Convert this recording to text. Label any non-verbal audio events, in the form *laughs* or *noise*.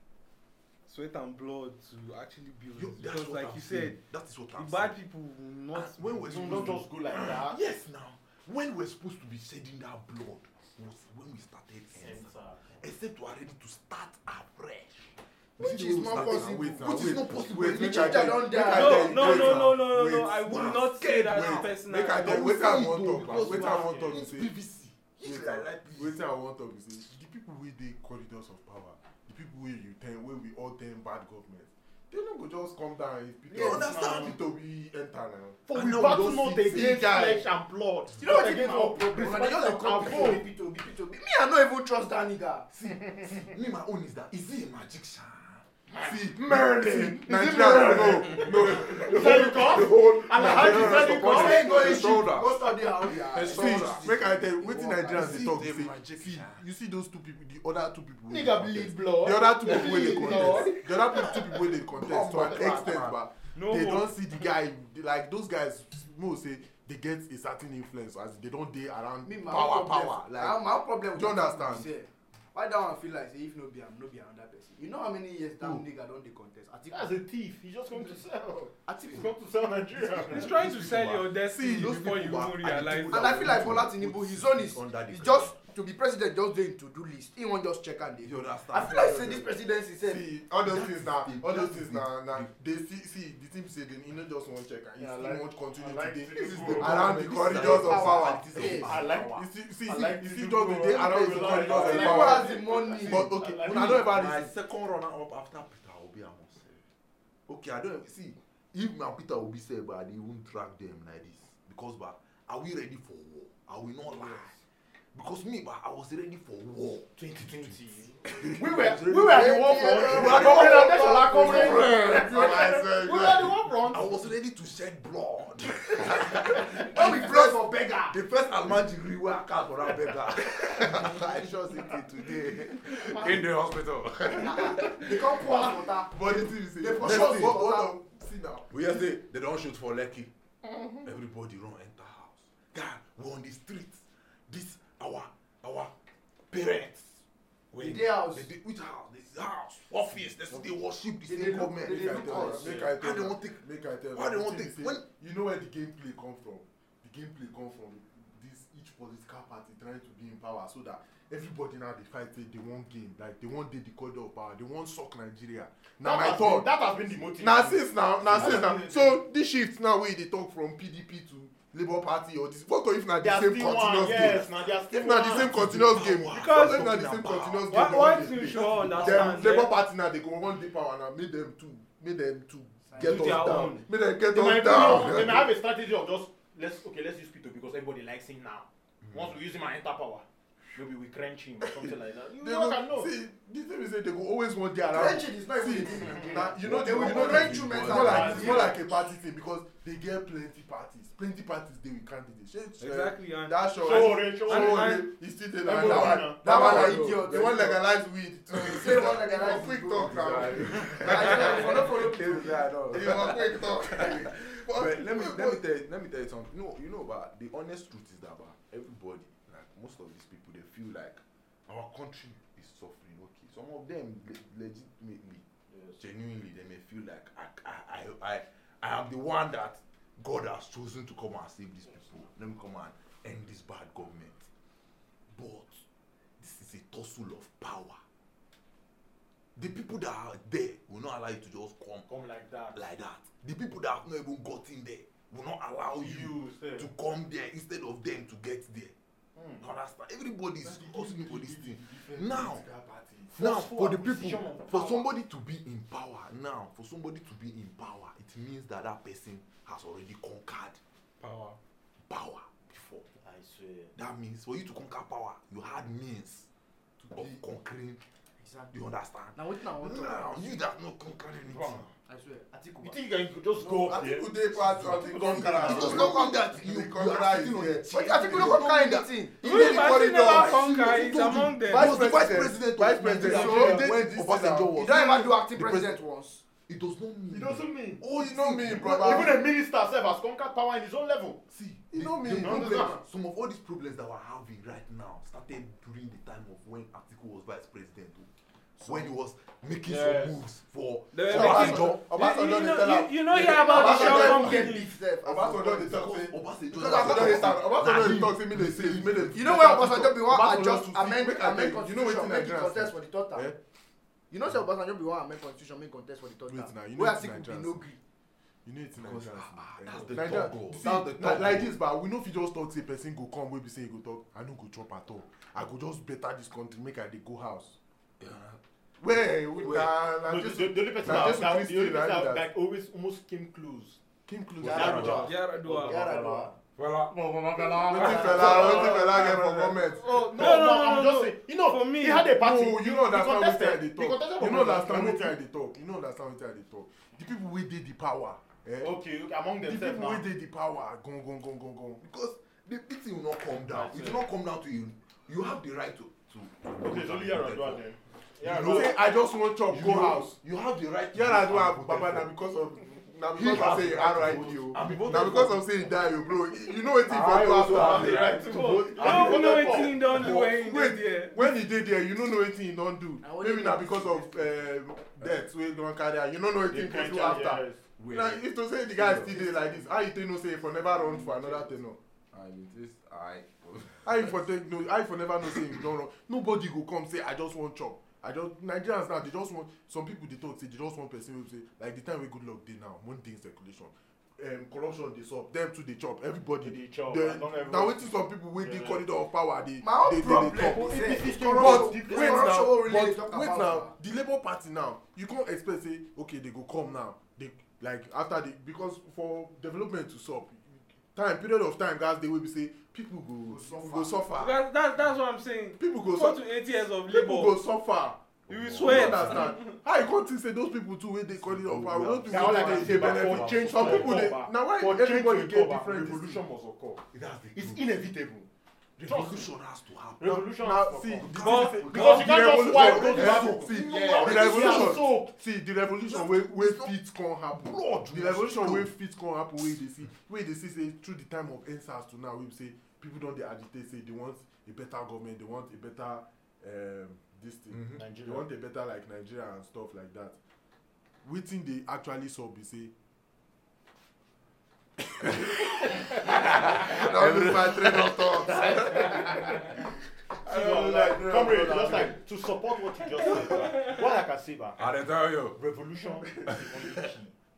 Sweat and blood to actually build. Yo, it. that's because, what like I'm you saying. said, that is what the i'm bad saying people will not. And when we're Don't, don't just go like that. yes now when we're supposed to be shedding that blood was when we started Yes, endsars. sir. except we are ready to start afresh Which is not possible. wait Which is not possible. wait The make i ginger tell don you make die. i no, tell no, you no, wait ah, no, no, now. no, no. Wait. I will Wow. not say Scared, that wait. personally. make i But tell you we wetin i see wan it though, talk ah. about wetin because i we are wan talk be It's say PVC. Yes, wait I now like wetin PVC. i wan talk be say the people wey dey corridors of power the people wey you tell wey we all tell bad government they no go just come down if peter You understand? peter obi enter na. For And we now we battle don't not see- against see guy. flesh and blood. You know but what it against my all problem? problems. Man, they just dey call Our Peter vote. Obi, Peter Obi, Peter Obi. Me, I no even trust that nigga. me my own is that is he a magician see Merlin. see, nigeria no no Zelico? the whole Alhaji Nigeria Zelico? support Go him. in, go in, The shoot. shoulder. Go study how we are. See, make I tell you, wetin Nigerians see dey talk the be say, magic see, shine. you see those two people, the other two people wey dey Nigga bleed contest, blood. the other two people wey dey Bleed blood. contest, the other people- two people wey dey contest to Come an on, extent man. ba, No. they don see the guy, they- like those guys, mo say they get a certain influence as they don dey around me my power own problem, power Ah, like my own problem with Do you that understand? thing be say, why that one feel like say if no be am no be another person you know how many years that nigga don dey contest That's atiku a thief. He's just come to sell. He's atiku come to sell Nigeria. He's trying to sell your See, destiny those before you people are- even are the realize. people and i feel like bola tinubu his own is Under the he ground. just to be president just dey him to do list he wan just check am dey you do understand i feel like say this presidency sef see all those That things is na the- all those that things is na the- na they see see the team say they no just wan check am he Yeah, I still like- wan I continue like to dey to this is go the around around the this corridors of side. power This is Yes. power. I like you see see see I like you to see do just dey dey around go the around. corridors of Like, people power has the money but okay I like una don ever lis my ten second runner up after peter obi i must say okay i don't see if na peter obi sef but i dey even track dem like this because ba are we ready for war i will not lie because me ba i was ready for war *laughs* 2020. we were we were at the war front. Yeah. We were at the war front. That's what I *laughs* said, We were yeah. at the war front. i was ready to *laughs* shed blood When we pray for beggar. the first almanjiri wey i catch for that beggar *laughs* i sure say till today in the hospital dey come pour am water but the thing be say They for next sure thing, go- hold on, see now we hear say they don shoot for lekki everybody run enter house guy we on the street this our our parents They dey house. they dey which house this house office they still dey worship They the same dey look- government make they dey i look tell us. you make i How tell they wan you take- make i tell you how they the wan thing take- be say when- you know where the game play come from the game play come from this each political party trying to be in power so that everybody now dey fight say they wan gain like they wan dey the corridor of power they wan suck nigeria na That my has been- thought That has been the motive. na since now na since now been- so this shift now wey you dey talk from pdp to labour party or this what if na They the are same still one. continuous game Yes, now they are still if na the one. same continuous game Because- if na the same continuous game One, dem wan one dey thing you play. should all dem understand. labour eh, party now dey go wan dey power now make dem too make dem too get Do their us down own. make dem get They might, us be, they might down have a strategy of just let's okay, let's use Peter because everybody likes him Hmm. now. Once we use him and enter power, maybe we clench him or something like that. You They never go- can know. see the thing thing is say they go always want their around. Trenching is not even See, a thing again. na you know They the will you know rent the- you it's mental more like health. it's more like a party thing because they get plenty parties plenty parties dey with candidates. Shey, shey, Exactly, and- that sure Sowore, Sowore. he still dey like Everyone that na- one that one na Everyone na- idiot they wan legalize weed too. *laughs* Say one like I quick talk now *laughs* follow follow people. you wan quick talk. *laughs* But let me let me tell you, let me tell you something. No, you know, but the honest truth is that but everybody, like most of these people, they feel like our country is suffering. Okay, some of them le- legitimately, genuinely, they may feel like I, I, I, I, I am the one that God has chosen to come and save these people. Let me come and end this bad government. But this is a tussle of power. The people that are there will not allow you to just come Come like that. like that. The people that have not even gotten there will not allow you, You, sir. to come there instead of them to get there. You understand? Everybody is hustling for this thing. Now, now for the acquisition people, of for power. somebody to be in power, now for somebody to be in power, it means that that person has already conquered Power. power before. I swear. That means for you to conquer power, you had means of conquering. Exactly. You understand? Now wetin I wan Now talk. you that no conquering anything. I swear. Atiku. You think you can just go up there? atiku dey part of the conqueror. It does not mean that you, The you conqueror are is sitting on the here. chair. But Atiku It no does come not mean carry that- anything. You know, if I see never conquer, He it's told you, among them. Vice Vice president. president, vice president. Vice So president. when This Obasanjo is was, He don ever do acting The president once. it does not mean. It doesn't mean. oh you know me Even a brother. minister self has conquered power in his own level. See, You the- know me, the you know problem- that. some of all these problems that we're having right now started during the time of when Atiku was vice president. oh. when he was making Yes. some moves for They were making- Obasanjo. obasanjo dey Oh, tell am know hear about the shell Obasanjo company? even get beat sef. obasanjo dey talk say Obasanjo. Because Obasanjo dey talk Obasanjo dey Nah, talk say make they say make they. You know why Obasanjo bin wan Obasanjo adjust should amend make I tell amend you, You know constitution wetin make e Nigeria contest say. for the third Eh? time. You know say Obasanjo bin wan amend constitution make e contest for the third Wait time. now, you know Wey wetin Atiku Nigeria bin no say. gree. You know it's Because, ah, ah, that's the Nigeria, talk, oh. see, That's the na- talk, like oh. this, but we know if you just talk say person go come, we be say he go talk. I no go chop at all. I go just better this country, make I dey go house. Where we Where? na na No, the, just the, the only person Nah, that, Jesus that, Christ the only did person that. that, that always almost came close. came close. Yeah, Yaradua. Yaradua. Yaradua. Yaradua. Well, Wetin fella, wetin fella get for government? Oh, no, No, no, no, no, I'm no, just no. saying. You know, For me- he had a party. No, you He- no he understand wetin I contested. dey He talk. contested You for no understand government. wetin I dey talk. You no understand wetin I dey talk. The people wey dey the power. Eh? Okay, okay, among The themselves people now. wey dey the power ah, gone gone gone gone gone. Because the the thing will not come down. That's It it. will not come down to you. You have the right to. to Okay, it's only Yaradua then. You Yaradua. say I just wan chop go house. You ah, have the right. to vote and Yaradua vote baba for. na because of na He because has of say the right RIP to o. vote. And we voted Na for because him. of say he die o bro. You know wetin I for do also after. have the right to vote. You don't know wetin he don do when he dey Wait, there. when he dey there, you no know wetin he don do. Na only Maybe na him. because of um, death wey don carry am. You no know wetin he go do after. Na Wait. if to say the guy still dey like this, how you take know say he for never run for another ten ure? I mean, this Ah, I. oh. How you for take know? How you for never know say he don run? Nobody go come say I just wan chop. I just Nigerians now they just want some people dey talk say they just want person wey be say like the time wey good luck dey now money dey in circulation um, corruption dey sup dem too dey chop everybody Dey chop, Dem- and don everybody- na wetin some people wey dey Yeah. corridor of power dey My dey dey own problem dey talk. be if say it's but corrupt, wait the corruption now wey we dey talk but wait about now now. the labour party now you come expect say okay they go come now they like after the because for development to sup time period of time gats dey wey be say people go Go suffer. go suffer That, that, that's what I'm saying. people go Four suffer to eight years of people go labor. suffer You will you sweat. understand how you come think say those people too wey dey calling up power those Now, people like too I dey say, dey but benefit for change some to people dey recover, na why for change everybody to get recover, different revolution must occur. That's the It's truth. inevitable. Revolution has to happen. Revolution Now, must see, the occur. Because- thing is- because the you can't just revolution- wipe those eh, battles. see, Yeah. the Yeah. revolution- So- see, the revolution wey wey fit come happen Blood the must revolution flow. wey fit come happen wey dey see wey dey see say through the time of endsars to now wey be say people don dey agitate say they want a better government they want a better um, this thing mm -hmm. they Nigeria. want a better like nigeria and stuff like that wetin dey actually eh? sup be say I don lose my train of thought. See, well, Uh, like, comrade, just like to support what you just said, *laughs* right? what I can say, man, I dey tell you. revolution is the only key.